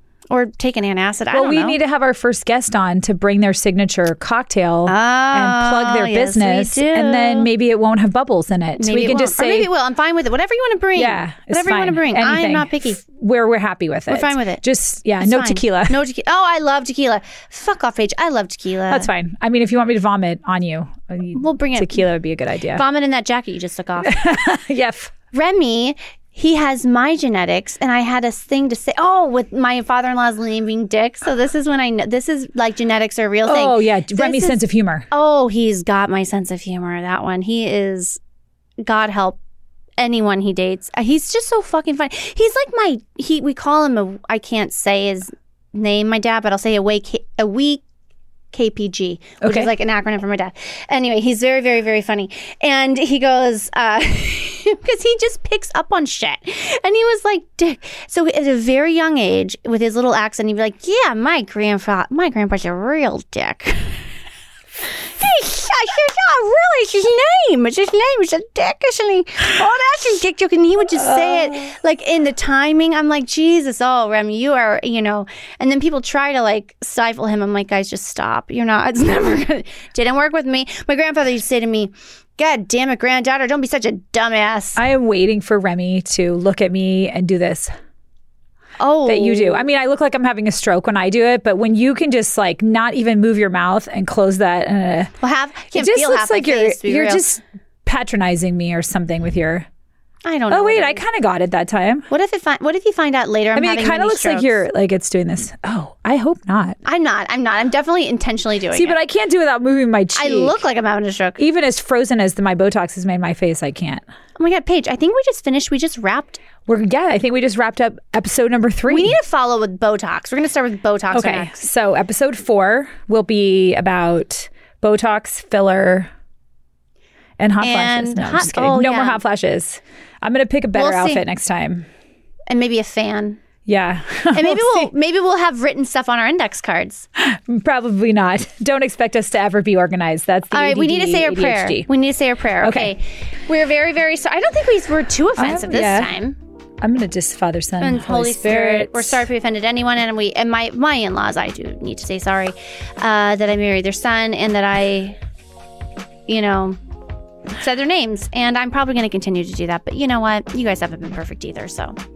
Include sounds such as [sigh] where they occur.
or take an antacid. I Well, don't we know. need to have our first guest on to bring their signature cocktail and plug their Oh, yes, we business, do. and then maybe it won't have bubbles in it. Maybe it we can won't. just or say, maybe it will. I'm fine with it. Whatever you want to bring. yeah, it's whatever you want to fine. bring. I'm Anything. not picky. F- Where we're happy with it, we're fine with it. Just yeah, It's no fine. tequila. No tequila. Oh, I love tequila. Fuck off, Paige. I love tequila. [laughs] That's fine. I mean, if you want me to vomit on you, We'll bring it. Tequila would be a good idea. [laughs] Vomit in that jacket you just took off. yeah, f- Remy, he has my genetics, and I had a thing to say. Oh, with my father-in-law's name being Dick, so this is when I know this is like genetics are a real thing. oh yeah, This Remy's is- sense of humor. Oh, he's got my sense of humor. That one, he is. God help anyone he dates. Uh, He's just so fucking funny. He's like my he. We call him a. I can't say his name, my dad, but I'll say a weak a weak KPG, which Okay. is like an acronym for my dad. Anyway, he's very, very, very funny. And he goes, [laughs] because he just picks up on shit. And he was like, Dick. So at a very young age, with his little accent, he'd be like, yeah, my grandpa, my grandpa's a real dick. [laughs] He's she's not really, it's his name. It's his name. It's a dick, isn't he? Oh, that's a dick joke. And he would just say Oh. it like in the timing. I'm like, Jesus, oh, Rem, you are, you know. And then people try to like stifle him. I'm like, guys, just stop. You're not, it's [laughs] never gonna, didn't work with me. My grandfather used to say to me, God damn it, granddaughter, don't be such a dumbass. I am waiting for Remy to look at me and do this oh, that you do. I mean, I look like I'm having a stroke when I do it, but when you can just like not even move your mouth and close that, uh, Well, half, it can't just feel half looks my like you're face, to be you're real. just patronizing me or something with your. I don't know. Oh wait, what it I kind of got it that time. What if it fi- what if you find out later? I'm I mean, it having kind of mini looks like strokes? you're like it's doing this. Oh, I hope not. I'm not. I'm not. I'm definitely intentionally doing See, it. but I can't do it without moving my cheek. I look like I'm having a stroke. even as frozen as the, my Botox has made my face. I can't. Oh my god, Paige! I think we just finished. We just wrapped. We're yeah. I think we just wrapped up episode number three. We need to follow with Botox. We're gonna start with Botox. okay. next. So episode four will be about Botox filler. And hot And flashes. No, I'm hot- just kidding. oh, no more yeah. hot flashes. I'm gonna pick a better We'll see. outfit next time. and maybe a fan. Yeah. And [laughs] maybe we'll maybe we'll have written stuff on our index [laughs] cards. Probably not. [laughs] Don't expect us to ever be organized. That's the All right, we need to say our ADD. prayer. We need to say our prayer. Okay, Okay. we're very very sorry. I don't think we were too offensive this yeah. time. I'm gonna just Father, Son, and Holy, Spirit. We're sorry sorry. if we offended anyone, and we and my my in laws. I do need to say sorry uh, that I married their son and that I, you know, said their names. And I'm probably going to continue to do that. But you know what? You guys haven't been perfect either. So